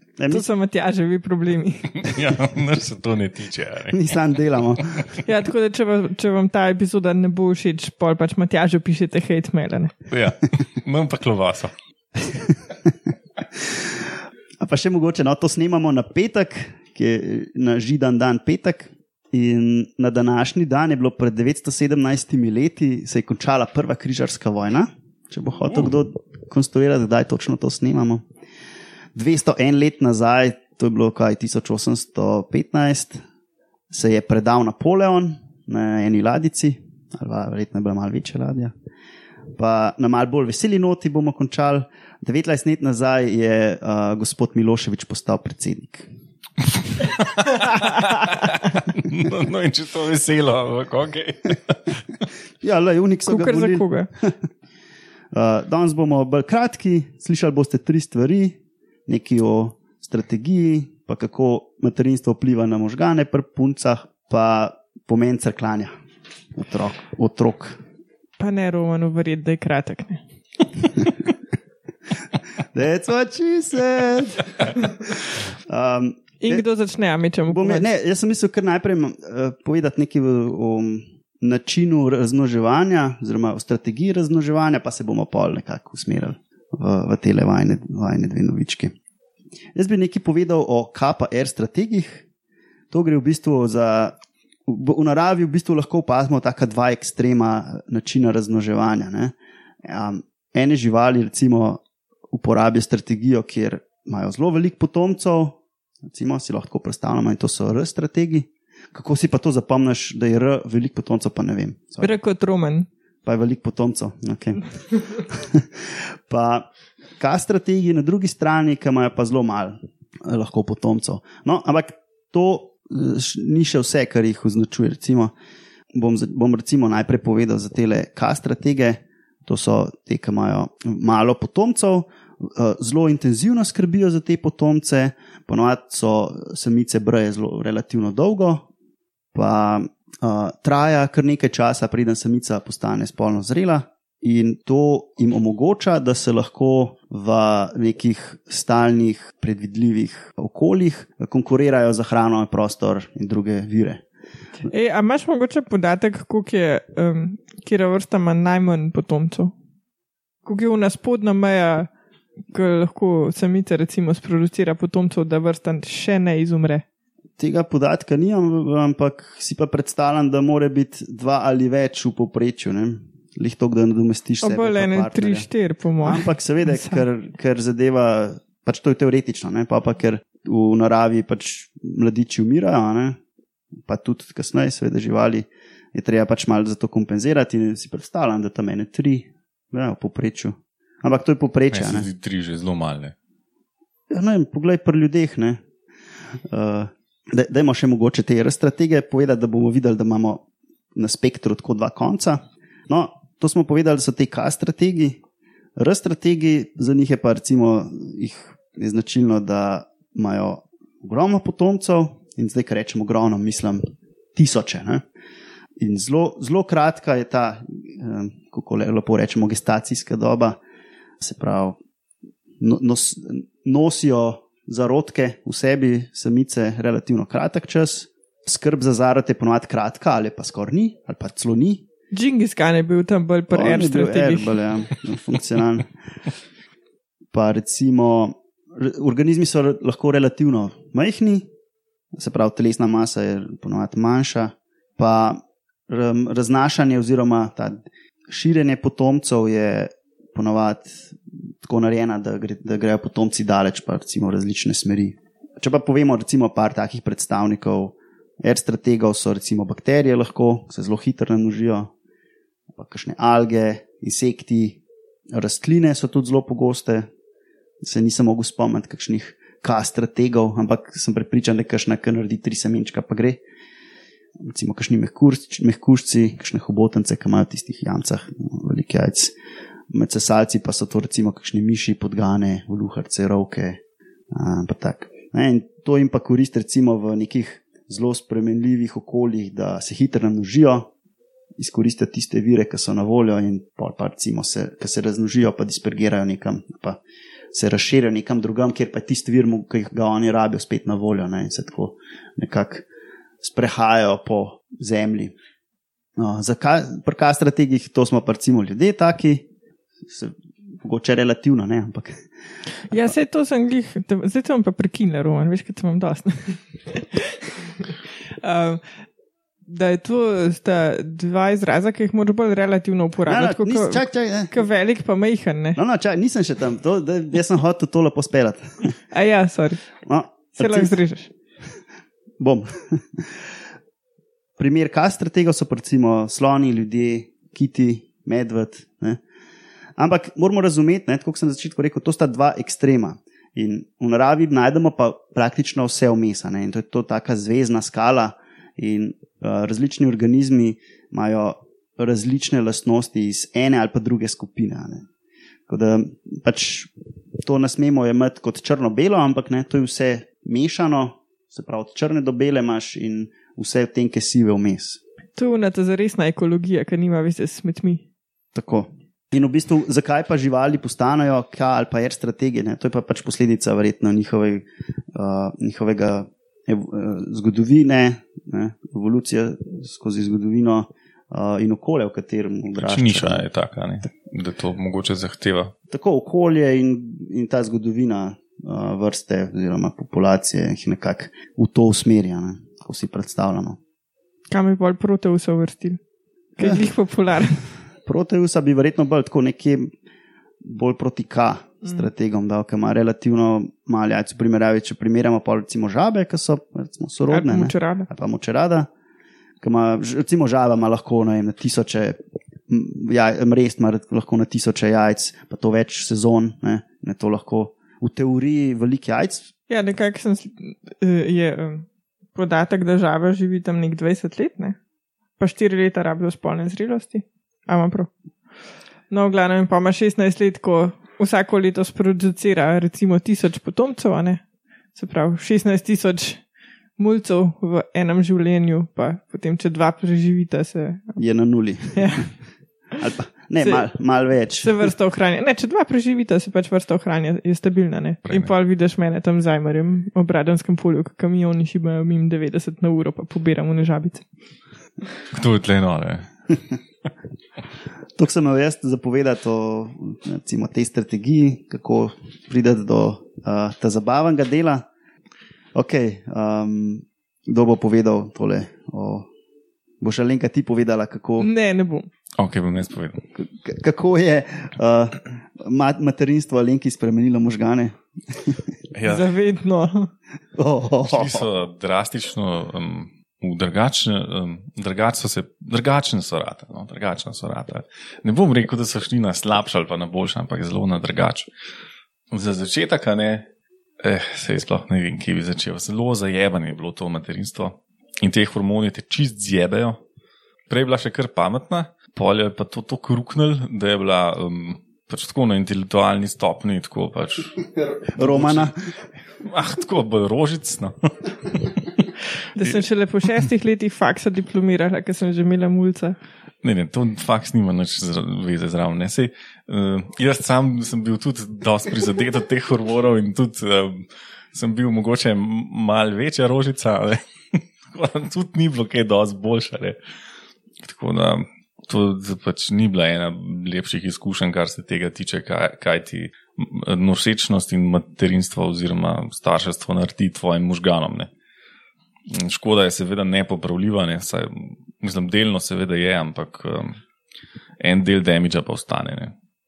To mi, so Matjaževi problemi. Ja, nas se to ne tiče. mi sam delamo. Ja, tako da če, va, če vam ta epizoda ne bo všeč, pol pač Matjažu pišete hate mail. Ja, manj pa klovaso. A pa še mogoče, no, to snemamo na petek, ki je na židan dan petek. In na današnji dan je bilo pred 917 leti, se je končala prva križarska vojna. Če bo hotel kdo konstruirati, kdaj točno to snemamo. 201 let nazaj, to je bilo kaj 1815, se je predal Napoleon na eni ladici, ali pa verjetno je bila malo večja ladja. Pa na mal bolj veseli noti bomo končali. 19 let nazaj je uh, gospod Miloševič postal predsednik. No, no in če to veselo, ampak ok. Ja, le, unik so Kukar za koga. Uh, danes bomo bolj kratki, slišali boste tri stvari, nekaj o strategiji, pa kako materinstvo vpliva na možgane pri puncah, pa pomen crklanja otrok. otrok. Pa ne Romanu verjeti, da je kratek. That's what she said. Um, In kdo začne, a mi čemu bom, ne, jaz sem mislil kar najprej uh, povedati nekaj v, o načinu razmnoževanja, oziroma o strategiji razmnoževanja, pa se bomo pol nekako usmerili v, v te vajne, vajne dve novičke. Jaz bi nekaj povedal o KPR strategijah. To gre v bistvu za. V, v naravi v bistvu lahko opazimo taka dva ekstrema načina razmnoževanja. ne. Um, ene živali, recimo, uporabijo strategijo, kjer imajo zelo veliko potomcev, recimo si lahko predstavljamo, in to so R strategiji. Kako si pa to zapomniš, da je R veliko potomcev, pa ne vem. Kot Roman. Pa je veliko potomcev. Okay. pa K strategiji na drugi strani, ki imajo pa zelo malo eh, lahko potomcev. No, ampak to eh, ni še vse, kar jih označuje. Recimo, bom, bom recimo najprej povedal za te K strategije. To so te, ki imajo malo potomcev, eh, zelo intenzivno skrbijo za te potomce, ponovadi so samice breje zelo relativno dolgo, pa traja kar nekaj časa, preden samica postane spolno zrela. In to jim omogoča, da se lahko v nekih stalnih, predvidljivih okoljih konkurirajo za hrano, prostor in druge vire. E, a imaš mogoče podatek, koliko je, um, kjer vrsta ima najmanj potomcev? Koliko je una spodnja meja, ki lahko samica recimo sproducira potomcev, da vrsta še ne izumre? Tega podatka nimam, ampak si pa predstavljam, da mora biti dva ali več v povprečju. Lih to, da nadomestiš vse. Bolj ene, tri, štiri, po mojem. Ampak seveda, ker, ker zadeva, pač to je teoretično, ne? pa pa ker v naravi pač mladiči umirajo, ne? pa tudi kasneje, seveda živali, je treba pač malo za to kompenzirati in si predstavljam, da tam ene tri, ja, v povprečju. Ampak to je povprečje. Ne, zdi tri že zelo male. Ja, ne, poglej pri ljudeh, ne. Uh, Dajmo še mogoče te strategije povedati, da bomo videli, da imamo na spektru tako dva konca. No, to smo povedali, da so te K strategiji. R strategiji, za njih je pa recimo jih značilno, da imajo ogromno potomcev in zdaj, kar rečemo ogromno, mislim tisoče. Ne? In zelo, zelo kratka je ta, eh, kako lepo rečemo, gestacijska doba, se pravi, no, nos, nosijo zarodke v sebi, samice, relativno kratek čas, skrb za zarod je ponovadi kratka, ali pa skoraj ni, ali pa celo ni. Džingis Khan je bil tam bolj prvi, bolj ja, funkcionalen. Pa recimo, organizmi so lahko relativno majhni, se pravi, telesna masa je ponovadi manjša, pa raznašanje oziroma širjenje potomcev je ponovadi tako narejena, da, gre, da grejo potomci daleč, pa recimo v različne smeri. Če pa povemo, recimo, par takih predstavnikov, R-strategov so recimo bakterije, lahko se zelo hitro namnožijo, pa kakšne alge, insekti, rastline so tudi zelo pogoste. Se nisem mogel spomniti kakšnih K-strategov, ampak sem prepričan, da je kakšna, ki naredi tri semenčka, pa gre. Recimo, kakšni mehkušci, kakšne hobotence, ki imajo v tistih jamcah, velike jajce med sesalci pa so to recimo kakšni miši, podgane, vluharce, roke. In to jim pa koristi recimo v nekih zelo spremenljivih okoljih, da se hitro namnožijo, izkoristijo tiste vire, ki so na voljo in pa recimo se, ki se razmnožijo, pa dispergirajo nekam, pa se razširijo nekam drugam, kjer pa je tisti vir, ki ga oni rabijo, spet na voljo ne? in se tako nekako sprehajajo po zemlji. No, zakaj, pri kaj strategijah, to smo pa recimo ljudje taki, se, mogoče relativno, ne, ampak. Ja, se to sem jih, zdaj sem pa prekinil, roman, veš, kaj sem vam dosti. um, da je to dva izraza, ki jih moraš bolj relativno uporabljati. No, no, čak, čak, kot velik, pa majhen. No, no, čak, nisem še tam, to, da, jaz sem hotel to lepo speljati. A ja, sorry. No, se lahko zrežeš. Bom. Primer kastratega so recimo sloni, ljudje, kiti, medved. Ne? Ampak moramo razumeti, kot sem na začetku rekel, to sta dva ekstrema. In v naravi najdemo pa praktično vse vmesane. In to je to taka zvezdna skala, in uh, različni organizmi imajo različne lastnosti iz ene ali pa druge skupine. Da, pač to ne smemo imeti kot črno-belo, ampak ne, to je vse mešano, se pravi, od črne do bele imaš in vse v tem, ki si vmes. To je ta zaresna ekologija, ki nima veze s smetmi. Tako. In v bistvu, zakaj pa živali postanejo K ali pa R strategije? Ne? To je pa pač posledica verjetno njihove, uh, njihovega ev, uh, zgodovine, ne? evolucije skozi zgodovino uh, in okolje, v katerem odraščajo. Niša je taka, ne? da to mogoče zahteva. Tako okolje in, in ta zgodovina uh, vrste oziroma populacije jih nekako v to usmerja, ne? ko si predstavljamo. Kam je bolj proteus uvrstili? Kaj je njih popularen? Proteusa bi verjetno bolj tako nekje bolj proti K strategom, da ima relativno malo jajc. V primerjavi, če primerjamo pa recimo žabe, ki so recimo, sorodne. Ali močerada. Ali pa močerada. Ima, recimo žaba ima lahko vem, na tisoče jaj, mrest, ima lahko na tisoče jajc, pa to več sezon, ne, ne to lahko v teoriji velik jajc. Ja, nekako sem, eh, je eh, podatek, da žaba živi tam nek 20 let, ne? pa 4 leta rabijo spolne zrelosti. Ampak prav. No, glavno, pa ima 16 let, ko vsako leto sproducira recimo tisoč potomcev, se pravi 16 tisoč mulcev v enem življenju, pa potem, če dva preživita, se. Je na nuli. Ja. Pa, ne, malo mal več. Se vrsta ohranja. Ne, če dva preživita, se pač vrsta ohranja, je stabilna. Ne? In pa vidiš mene tam zajmarjem v Bradenskem polju, kamioni šibajo mim 90 na uro, pa pobiramo nežabice. Kdo je tle nore? To sem imel jaz zapovedati o recimo, tej strategiji, kako prideti do uh, tega zabavnega dela. Okay, um, Kdo bo povedal tole? O, boš Alenka ti povedala, kako, Ne, ne bom. Ok, bom jaz povedal. kako je uh, mat, materinstvo Alenki spremenilo možgane? Ja, Zavedno. Oh, oh, šli so drastično. Um, V drugačne, um, drugač so se, drugačne so rata, no, drugačne so rata. Ne bom rekel, da so šli na slabše ali pa na boljše, ampak zelo na drugače. Za začetek, ne, eh, se sploh ne vem, kje bi začel. Zelo zajebano je bilo to materinstvo in te hormoni te čist zjebejo. Prej je bila še kar pametna, pol je pa to tako ruknil, da je bila um, pač tako na intelektualni stopni, tako pač, Romana, ah, tako bolj rožic. No. Da sem šele po šestih letih faksa diplomirala, ker sem že imela mulca. Ne, ne, to faks nima nič veze zraven. ne. Sej, uh, jaz sam sem bil tudi dosti prizadet od teh hormonov in tudi um, sem bil mogoče mal večja rožica, da tudi ni bilo kaj dosti boljše. Ne. Tako da to pač ni bila ena lepših izkušenj, kar se tega tiče, kaj, kaj ti nosečnost in materinstvo oziroma starševstvo naredi tvojim možganom. Ne. Škoda je seveda nepopravljiva, ne, saj, mislim, delno seveda je, ampak um, en del damage pa ostane. Ne.